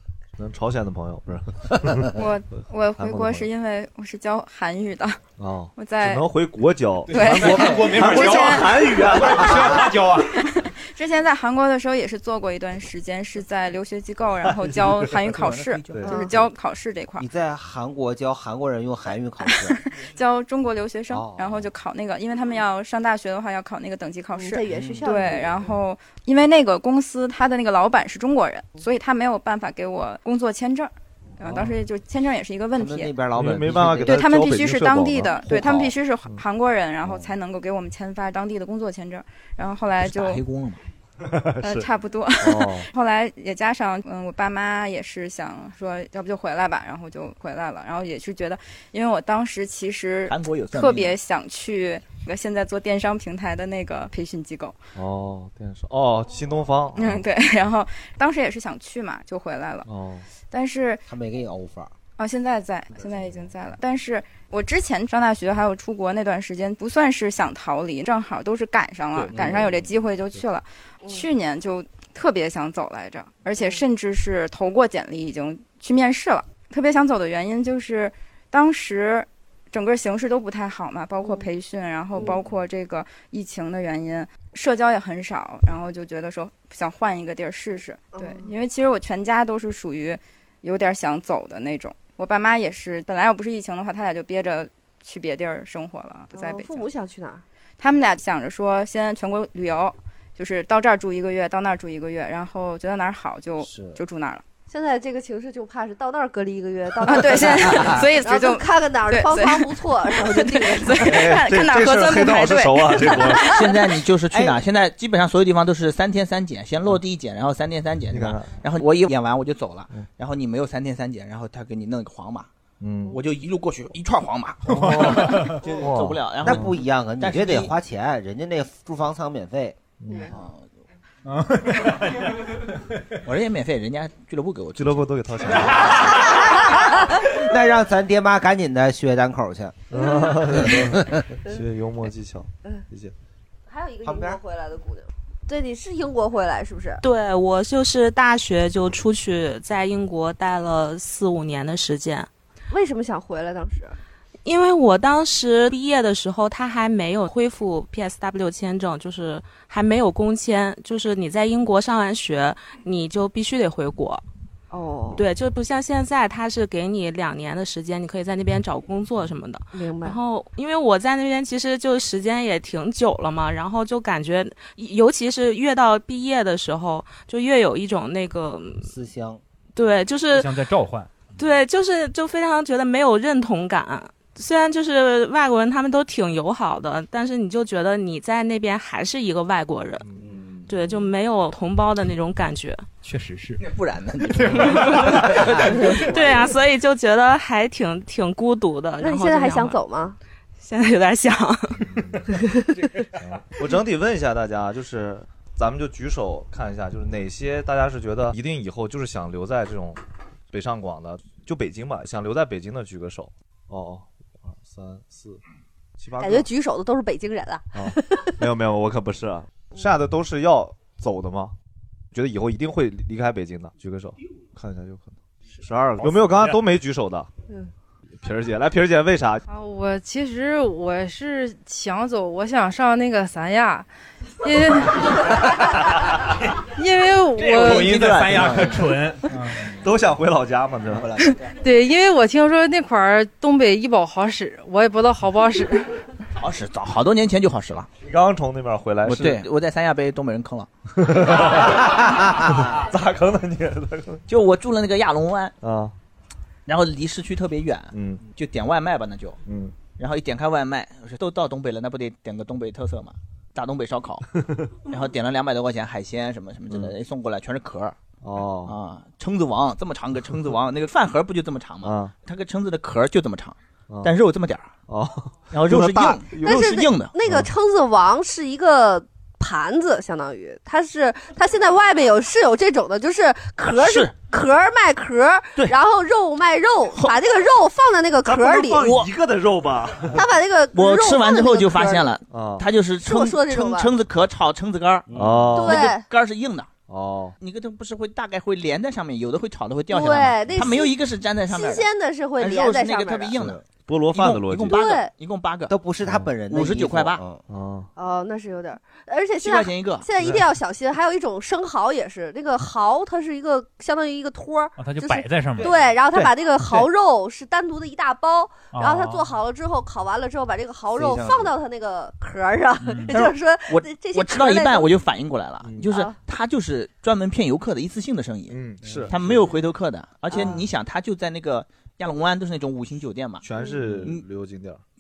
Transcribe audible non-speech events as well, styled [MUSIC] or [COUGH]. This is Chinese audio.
能朝鲜的朋友不是？我我回国是韩因为我是教韩语国的，的朋友哦，我在只能回国教，对韩国韩国没法韩国教教韩语 [LAUGHS] 啊，不是不是他教啊。之前在韩国的时候也是做过一段时间，是在留学机构，然后教韩语考试，嗯对就是教考试这块儿你，在韩国教韩国人用韩语考试，教中国留学生哦，然后就考那个，因为他们要上大学的话要考那个等级考试，嗯在原学校对里面，嗯然后因为那个公司他的那个老板是中国人，所以他没有办法给我工作签证。然后当时就签证也是一个问他题，们那边老板没没办法给对他他们交必北须哦京嗯是社当保地嘛的，户对他们口必须是韩韩国人，然后才能够给我们签发当地的工作签证。然后后来就打黑工 [LAUGHS] 了吗？ [LAUGHS] 呃，是差不多。哦 [LAUGHS] 后来也加上，嗯，我爸妈也是想说，要不就回来吧，然后就回来了。然后也是觉得，因为我当时其实韩国有算特命别想去那个现在做电商平台的那个培训机构，哦，电视哦，新东方嗯，对。然后当时也是想去嘛，就回来了。哦，但是他没给你 offer，哦，现在在，现在已经在了。但是我之前上大学还有出国那段时间，不算是想逃离，正好都是赶上了对，赶上有这机会就去了。去年就特别想走来着，而且甚至是投过简历，已经去面试了。特别想走的原因就是，当时整个形势都不太好嘛，包括培训，然后包括这个疫情的原因，社交也很少，然后就觉得说想换一个地儿试试。对，因为其实我全家都是属于有点想走的那种，我爸妈也是，本来要不是疫情的话，他俩就憋着去别地儿生活了，不在嗯北京。父母想去哪儿？他们俩想着说先全国旅游，就是到这儿住一个月，到那儿住一个月，然后觉得哪儿好就是就住哪儿了。现在这个情势就怕是到那儿隔离一个月，到那啊，儿对，现在所以然后就就看看哪儿对方所以法不错，然后就定了。所以哎看看哪儿哎这合事儿算黑不道排是队。熟啊 [LAUGHS] 这波 [LAUGHS] 现在你就是去哪儿？现在基本上所有地方都是三天三检，先落地检，然后三天三检，对吧？然后我一演完我就走了，然后你没有三天三检，然后他给你弄一个黄码，嗯，我就一路过去一串黄马， [LAUGHS] 哦就走不了。然后那不一样啊，你但是嗯这得一花钱，人家那住房舱免费。我这也免费，人家俱乐部给我俱乐部都给掏钱。 [LAUGHS] 那让咱爹妈赶紧的学单口去。 [LAUGHS] [LAUGHS] 学幽默技巧，理解。呃还有一个英国回来的姑娘，对，你是英国回来是不是？对我就是大学就出去，在英国待了四五年的时间，为什么想回来？当时因为我当时毕业的时候，他还没有恢复 PSW 签证，就是还没有工签，就是你在英国上完学，你就必须得回国。哦，对，就不像现在，他是给你两年的时间，你可以在那边找工作什么的。明白。然后，因为我在那边其实就时间也挺久了嘛，然后就感觉，尤其是越到毕业的时候，就越有一种那个，思乡，对，就是像在召唤。对，就是就非常觉得没有认同感。虽然就是外国人他们都挺友好的，但是你就觉得你在那边还是一个外国人，对，就没有同胞的那种感觉。确实是， [LAUGHS] 不然 [LAUGHS] 呢？对啊，所以就觉得还挺挺孤独的。那然你后现在就还想想回走吗？现在有点想。我整体问一下大家，就是咱们就举手看一下，就是哪些大家是觉得一定以后就是想留在这种北上广的，就北京吧，想留在北京的举个手。哦，一二三四七八个，感觉举手的都是北京人啊。啊， [LAUGHS] 没有没有，我可不是啊。剩下的都是要走的吗？觉得以后一定会离开北京的，举个手，看一下有可能。十二个有没有？刚刚都没举手的。嗯，皮儿姐，来，皮儿姐为啥？啊，我其实我是想走，我想上那个三亚，因为因为我口音在三 [LAUGHS] 亚可纯，嗯嗯都想回老家嘛，这回对，因为我听说那块儿东北医保好使，我也不知道好不好使。好使，早好多年前就好使了。你刚刚从那边回来我是 [LAUGHS] 对，我在三亚被东北人坑了。啊咋坑的你？就我住了那个亚龙湾啊，然后离市区特别远，嗯，就点外卖吧，那就，嗯，然后一点开外卖，我说都到东北了，那不得点个东北特色嘛，大东北 [LAUGHS] 烧烤，然后点了两百多块钱海鲜什么什么之类嗯的，一送过来全是壳儿。哦啊，蛏子王这么长个蛏 [LAUGHS] 子王，那个饭盒不就这么长啊吗？它个蛏子的壳儿就这么长，但肉这么点儿。哦，然后肉是大硬，但肉是是那硬的。嗯那个蛏子王是一个盘子，相当于它是它现在外面有是有这种的，就是壳是壳儿卖壳儿，然后肉卖肉，把那个肉放在那个壳儿里。一个的肉吧？他把那个我肉吃完放在之后那个就壳儿哦发现了里，它就是是我蛏说的这种蛏吧蛏子壳炒蛏子干儿，哦对那个干儿是硬的。哦，你个都不是会大概会连在上面，有的会炒的会掉下来对，嘛，那它没有一个是粘在上面新鲜的是会但连肉在是上那个面特别硬的。菠萝饭的逻辑一共八对个，一共八个，都不是他本人的五十衣服九块八。嗯，哦，那是有点儿，而且现在7块钱一个现在一定要小心。还有一种生蚝也是，那个蚝它是一个相当于一个托儿，哦它就是摆在上面对，然后他对把这个蚝肉是单独的一大包，哦然后他做好了之后，烤完了之后，把这个蚝肉塞上去放到他那个壳儿上，嗯也 [LAUGHS] 就但是说我这这些我吃到一壳类半都我就反应过来了，就是啊它就是专门骗游客的一次性的生意，嗯，是它没有回头客的，而啊且你想，它就在那个亚龙湾都是那种五星酒店嘛， [LAUGHS] 全是嗯旅游景点儿。